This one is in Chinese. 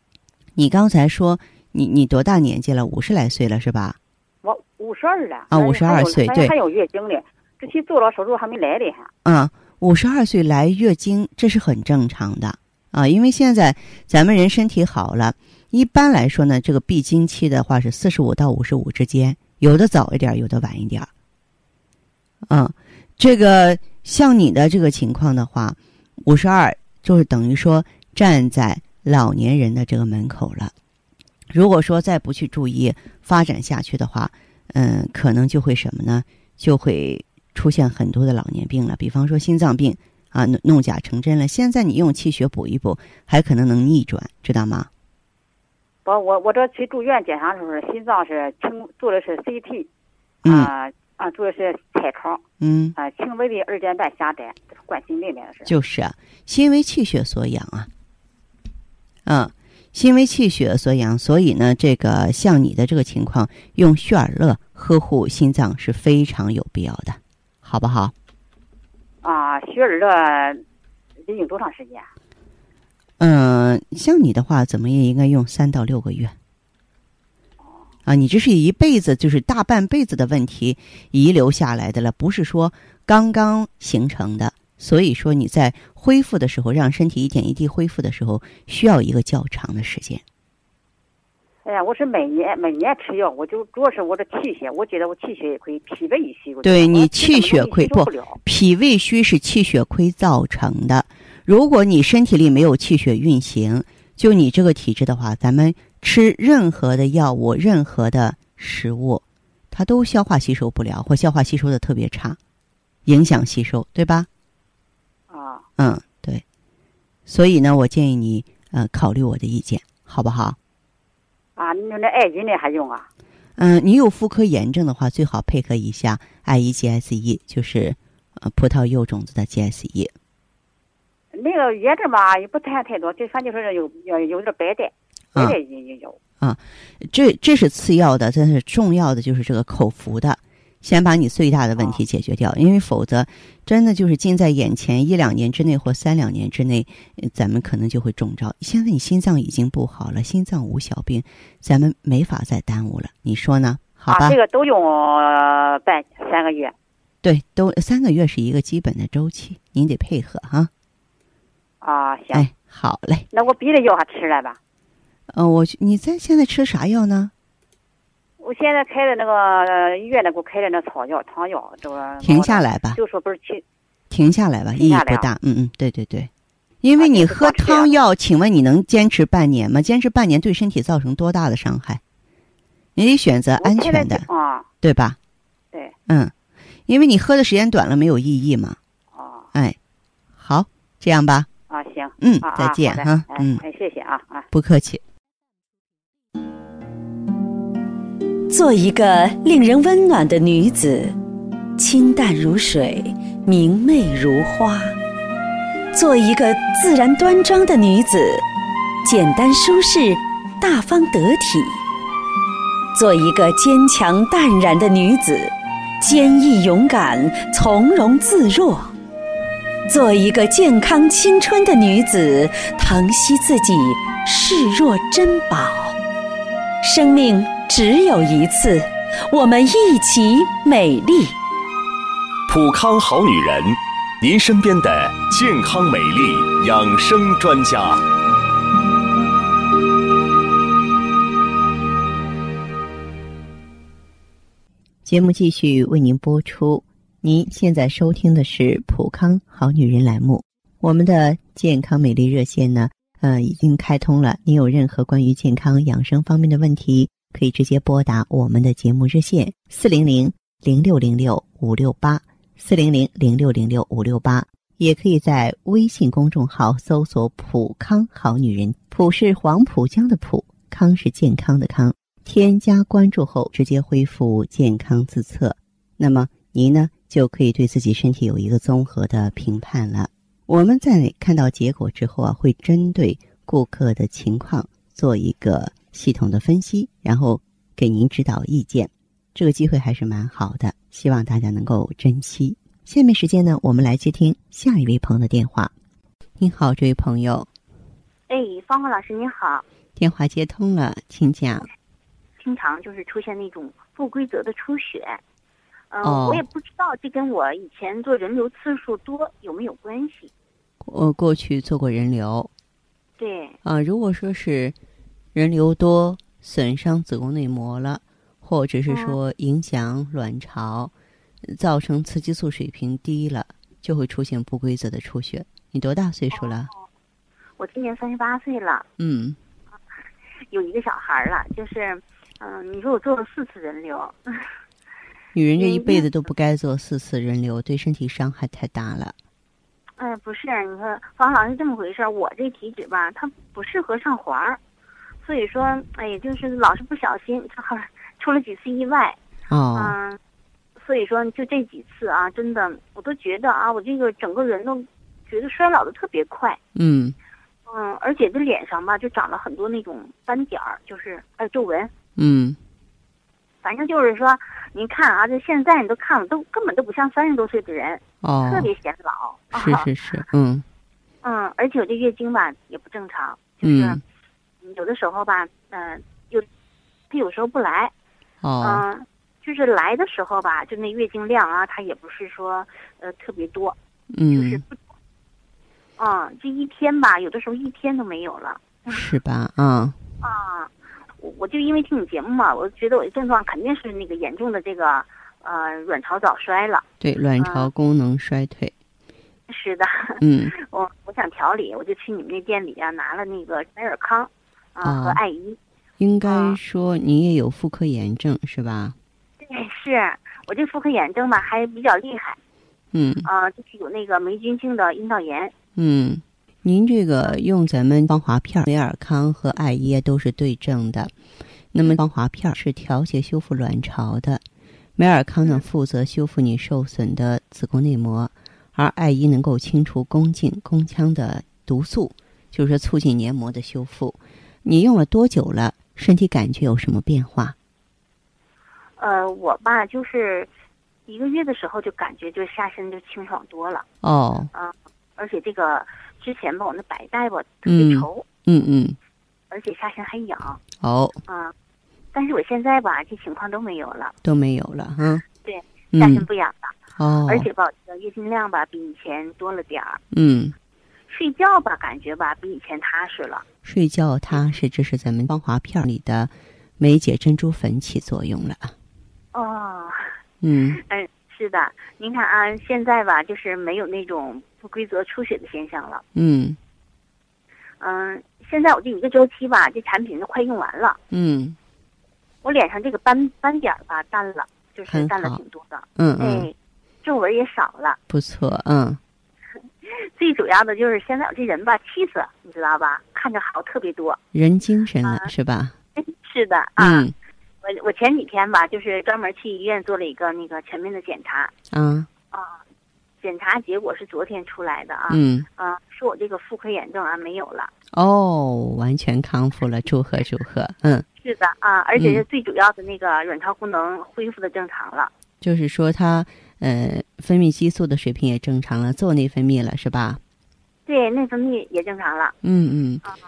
你刚才说你你多大年纪了？五十来岁了是吧？我五十二了啊还有52岁对还有月经呢，之前做了手术还没来呢还。嗯，五十二岁来月经，这是很正常的啊，因为现在咱们人身体好了，一般来说呢，这个闭经期的话是四十五到五十五之间，有的早一点，有的晚一点。嗯，这个像你的这个情况的话，五十二就是等于说站在老年人的这个门口了。如果说再不去注意发展下去的话，嗯，可能就会什么呢？就会出现很多的老年病了，比方说心脏病啊，弄弄假成真了。现在你用气血补一补，还可能能逆转，知道吗？不，我我这去住院检查的时候，心脏是轻做的是 CT，嗯啊啊做的是彩超嗯，啊，轻微的二尖瓣狭窄，这是冠心病的是。就是啊，心为气血所养啊，嗯，心为气血所养，所以呢，这个像你的这个情况，用血尔乐呵护心脏是非常有必要的，好不好？啊，血尔乐得用多长时间？嗯，像你的话，怎么也应该用三到六个月。啊，你这是一辈子，就是大半辈子的问题遗留下来的了，不是说刚刚形成的。所以说你在恢复的时候，让身体一点一滴恢复的时候，需要一个较长的时间。哎呀，我是每年每年吃药，我就主要是我的气血，我觉得我气血也亏，脾胃也虚。我对你气血亏不。脾胃虚是气血亏造成的。如果你身体里没有气血运行，就你这个体质的话，咱们吃任何的药物、任何的食物，它都消化吸收不了，或消化吸收的特别差，影响吸收，对吧？啊，嗯，对。所以呢，我建议你呃考虑我的意见，好不好？啊，你那艾灸那还用啊？嗯，你有妇科炎症的话，最好配合一下 I E G S E，就是呃葡萄柚种子的 G S E。那个炎症吧，也不太太多，就反正就是有有有点白带，白啊带也也有。啊这这是次要的，但是重要的就是这个口服的，先把你最大的问题解决掉，因为否则真的就是近在眼前，一两年之内或三两年之内，呃咱们可能就会中招。现在你心脏已经不好了，心脏无小病，咱们没法再耽误了，你说呢？好吧，啊，这个都用呃半三个月。对，都三个月是一个基本的周期，您得配合哈。啊，行，哎，好嘞，那我别的药还吃了吧？呃，我你在现在吃啥药呢？我现在开的那个呃医院的给我开的那草药、汤药，这个停下，来吧，就说不是去停下来吧，意义不大。嗯嗯，对对对，因为你喝汤药，请问你能坚持半年吗？坚持半年对身体造成多大的伤害？你得选择安全的，啊，对吧？对，嗯，因为你喝的时间短了没有意义嘛。啊哎，好，这样吧，啊，行，嗯啊，再见哈，哎嗯，哎，谢谢啊啊。不客气。做一个令人温暖的女子，清淡如水，明媚如花；做一个自然端庄的女子，简单舒适，大方得体；做一个坚强淡然的女子，坚毅勇敢，从容自若；做一个健康青春的女子，疼惜自己，视若珍宝。生命只有一次，我们一起美丽。普康好女人，您身边的健康美丽养生专家。节目继续为您播出。您现在收听的是《普康好女人》栏目，我们的健康美丽热线呢，呃，已经开通了。您有任何关于健康养生方面的问题，可以直接拨打我们的节目热线四零零零六零六五六八四零零零六零六五六八，也可以在微信公众号搜索“普康好女人”，普是黄浦江的浦，康是健康的康。添加关注后，直接恢复健康自测，那么您呢就可以对自己身体有一个综合的评判了。我们在看到结果之后啊，会针对顾客的情况做一个系统的分析，然后给您指导意见。这个机会还是蛮好的，希望大家能够珍惜。下面时间呢，我们来接听下一位朋友的电话。您好，这位朋友。哎，芳芳老师您好。电话接通了，请讲。经常就是出现那种不规则的出血，嗯，我也不知道这跟我以前做人流次数多有没有关系。我过去做过人流，对啊，如果说是人流多损伤子宫内膜了，或者是说影响卵巢，造成雌激素水平低了，就会出现不规则的出血。你多大岁数了？我今年三十八岁了。嗯，有一个小孩了，就是。嗯，你说我做了四次人流，女人这一辈子都不该做四次人流，对身体伤害太大了。哎，不是，你说方老师这么回事儿我这体质吧，它不适合上环儿，所以说，哎，就是老是不小心，正好出了几次意外。哦。嗯，所以说就这几次啊，真的，我都觉得啊，我这个整个人都觉得衰老的特别快。嗯。嗯，而且这脸上吧，就长了很多那种斑点儿，就是还有皱纹。嗯，反正就是说，您看啊，这现在你都看了，都根本都不像三十多岁的人，哦，特别显老。是是是，嗯，嗯，而且我这月经吧也不正常，就是有的时候吧，嗯，有，他有时候不来，哦，嗯，就是来的时候吧，就那月经量啊，他也不是说呃特别多，嗯，就是不，嗯，这一天吧，有的时候一天都没有了，是吧？嗯，啊。我我就因为听你节目嘛，我觉得我的症状肯定是那个严重的这个呃卵巢早衰了。对，卵巢功能衰退。是的。嗯。我我想调理，我就去你们那店里啊拿了那个美尔康啊和艾依。应该说你也有妇科炎症是吧？对，是我这妇科炎症吧还比较厉害。嗯。啊，就是有那个霉菌性的阴道炎。嗯。您这个用咱们芳华片、美尔康和艾叶都是对症的。那么芳华片是调节修复卵巢的，美尔康呢负责修复你受损的子宫内膜，而艾依能够清除宫颈、宫腔的毒素，就是促进黏膜的修复。你用了多久了？身体感觉有什么变化？呃，我吧，就是一个月的时候就感觉就下身就清爽多了。哦。啊，而且这个。之前吧，我那白带吧特别稠，嗯嗯，而且下身还痒。哦，啊，但是我现在吧，这情况都没有了，都没有了，嗯，对，下身不痒了。哦，而且吧，月经量吧比以前多了点儿。嗯，睡觉吧，感觉吧比以前踏实了。睡觉踏实，这是咱们芳华片里的梅姐珍珠粉起作用了。哦，嗯，嗯，是的，您看啊，现在吧，就是没有那种。不规则出血的现象了。嗯，嗯，现在我这一个周期吧，这产品都快用完了。嗯，我脸上这个斑斑点吧淡了，就是淡了挺多的。嗯嗯，哎，皱纹也少了。不错，嗯。最主要的就是现在我这人吧，气色你知道吧，看着好特别多。人精神了是吧？是的啊。我我前几天吧，就是专门去医院做了一个那个全面的检查。嗯。啊。检查结果是昨天出来的啊，嗯，啊，说我这个妇科炎症啊没有了，哦，完全康复了，祝贺祝贺，嗯，是的啊，而且是最主要的那个卵巢功能恢复的正常了，就是说它呃分泌激素的水平也正常了，做内分泌了是吧？对，内分泌也正常了，嗯嗯，